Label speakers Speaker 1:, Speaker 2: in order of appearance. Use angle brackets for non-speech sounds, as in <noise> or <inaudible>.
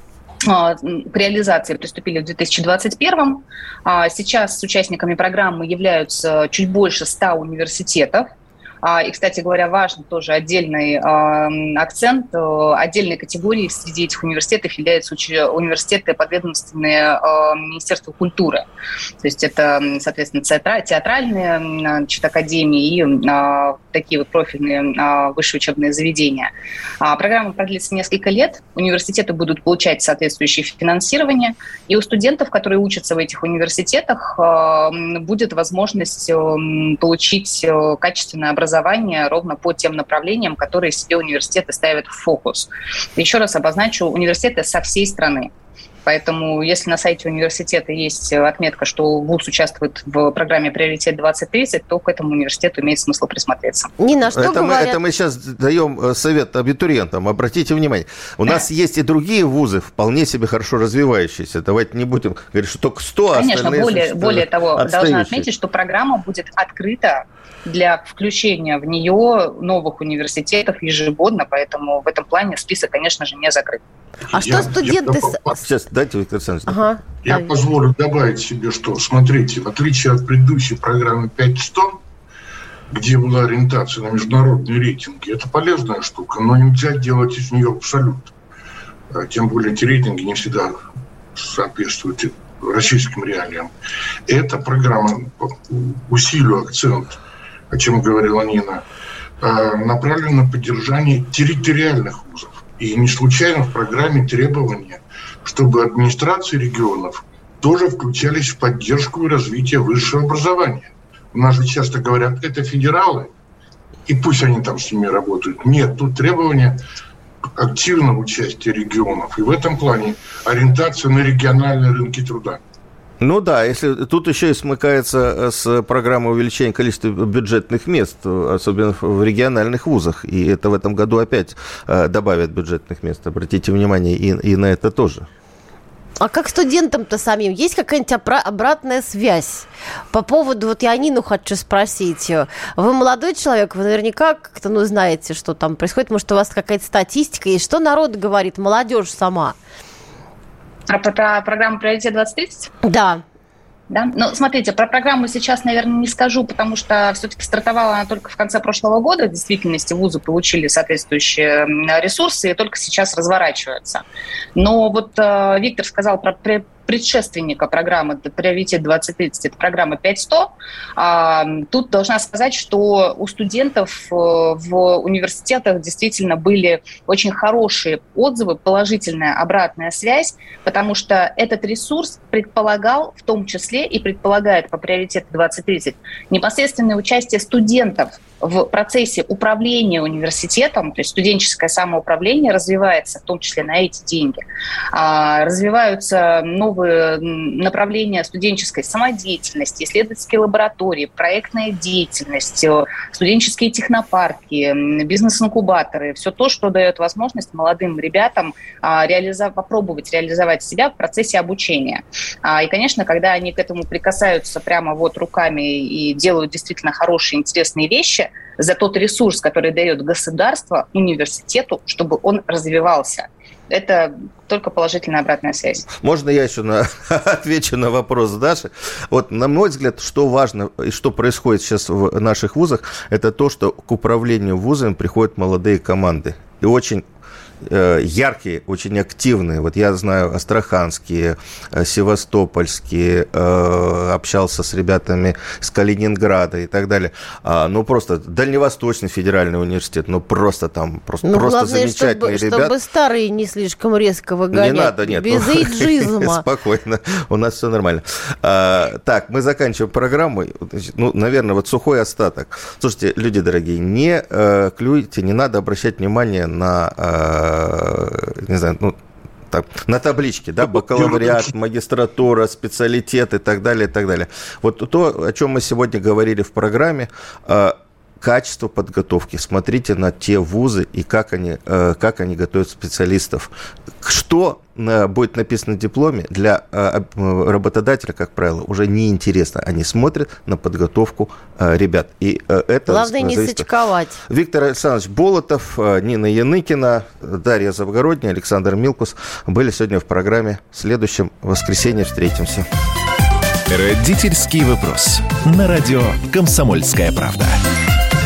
Speaker 1: к реализации приступили в 2021. Сейчас с участниками программы являются чуть больше 100 университетов. А, и, кстати говоря, важен тоже отдельный акцент. Э, отдельной категорией среди этих университетов являются университеты, подведомственные Министерству культуры. То есть это, соответственно, театральные значит, академии и а, такие вот профильные а, высшие учебные заведения. Программа продлится несколько лет. Университеты будут получать соответствующее финансирование. И у студентов, которые учатся в этих университетах, будет возможность получить э, качественное образование образования ровно по тем направлениям, которые себе университеты ставят в фокус. Еще раз обозначу, университеты со всей страны. Поэтому если на сайте университета есть отметка, что ВУЗ участвует в программе «Приоритет 2030», то к этому университету имеет смысл присмотреться.
Speaker 2: Нина, что это, говорят... мы, это мы сейчас даем э, совет абитуриентам. Обратите внимание, у нас есть и другие вузы, вполне себе хорошо развивающиеся. Давайте не будем говорить, что только 100,
Speaker 1: а Конечно, более, более того, должна отметить, что программа будет открыта для включения в нее новых университетов ежегодно, поэтому в этом плане список, конечно же, не закрыт.
Speaker 3: А я, что студенты... Я,
Speaker 2: Сейчас, дайте, Виктор Александрович. Ага.
Speaker 4: Я позволю добавить себе, что, смотрите, в отличие от предыдущей программы 5100, где была ориентация на международные рейтинги, это полезная штука, но нельзя делать из нее абсолют. А тем более эти рейтинги не всегда соответствуют российским реалиям. Эта программа, усилию акцент о чем говорила Нина, э, направлен на поддержание территориальных вузов. И не случайно в программе требования, чтобы администрации регионов тоже включались в поддержку и развитие высшего образования. У нас же часто говорят, это федералы, и пусть они там с ними работают. Нет, тут требования активного участия регионов. И в этом плане ориентация на региональные рынки труда.
Speaker 2: Ну да, если тут еще и смыкается э, с программой увеличения количества бюджетных мест, особенно в региональных вузах, и это в этом году опять э, добавят бюджетных мест. Обратите внимание и, и на это тоже.
Speaker 3: А как студентам-то самим? Есть какая-нибудь обратная связь? По поводу, вот я Нину хочу спросить. Вы молодой человек, вы наверняка как-то, ну, знаете, что там происходит. Может, у вас какая-то статистика есть? Что народ говорит, молодежь сама?
Speaker 1: Про, про программу «Приоритет 2030»?
Speaker 3: Да.
Speaker 1: Да? Ну, смотрите, про программу сейчас, наверное, не скажу, потому что все-таки стартовала она только в конце прошлого года. В действительности вузы получили соответствующие ресурсы и только сейчас разворачиваются. Но вот э, Виктор сказал про предшественника программы «Приоритет 2030», это программа 5100. А, тут должна сказать, что у студентов э, в университетах действительно были очень хорошие отзывы, положительная обратная связь, потому что этот ресурс предполагал в том числе и предполагает по приоритету 2030 непосредственное участие студентов в процессе управления университетом, то есть студенческое самоуправление развивается, в том числе на эти деньги. А, развиваются новые направления студенческой самодеятельности, исследовательские лаборатории, проектная деятельность, э, студенческие технопарки, бизнес-инкубаторы, все то, что дает возможность молодым ребятам а, реализов... попробовать реализовать себя в процессе обучения. А, и, конечно, когда они к этому прикасаются прямо вот руками и делают действительно хорошие, интересные вещи, за тот ресурс, который дает государство университету, чтобы он развивался. Это только положительная обратная связь.
Speaker 2: Можно я еще на, <laughs> отвечу на вопрос Даши? Вот, на мой взгляд, что важно и что происходит сейчас в наших вузах, это то, что к управлению вузами приходят молодые команды. И очень яркие, очень активные. Вот я знаю астраханские, э, севастопольские, э, общался с ребятами с Калининграда и так далее. А, ну, просто Дальневосточный федеральный университет, ну, просто там, просто, ну, просто главное, замечательные
Speaker 3: чтобы,
Speaker 2: ребята.
Speaker 3: чтобы старые не слишком резко выгонять.
Speaker 2: Не надо, нет.
Speaker 3: Без <laughs> эйджизма.
Speaker 2: Спокойно, у нас все нормально. А, так, мы заканчиваем программу. Ну, наверное, вот сухой остаток. Слушайте, люди дорогие, не клюйте, не надо обращать внимание на Э, не знаю, ну, так, на табличке, да, бакалавриат, магистратура, специалитет и так далее, и так далее. Вот то, о чем мы сегодня говорили в программе, э, качество подготовки. Смотрите на те вузы и как они, э, как они готовят специалистов. Что э, будет написано в дипломе, для э, работодателя, как правило, уже не интересно. Они смотрят на подготовку ребят. И это
Speaker 3: Главное не сочковать.
Speaker 2: Виктор Александрович Болотов, Нина Яныкина, Дарья Завгородняя, Александр Милкус были сегодня в программе. В следующем воскресенье встретимся.
Speaker 5: Родительский вопрос. На радио «Комсомольская правда».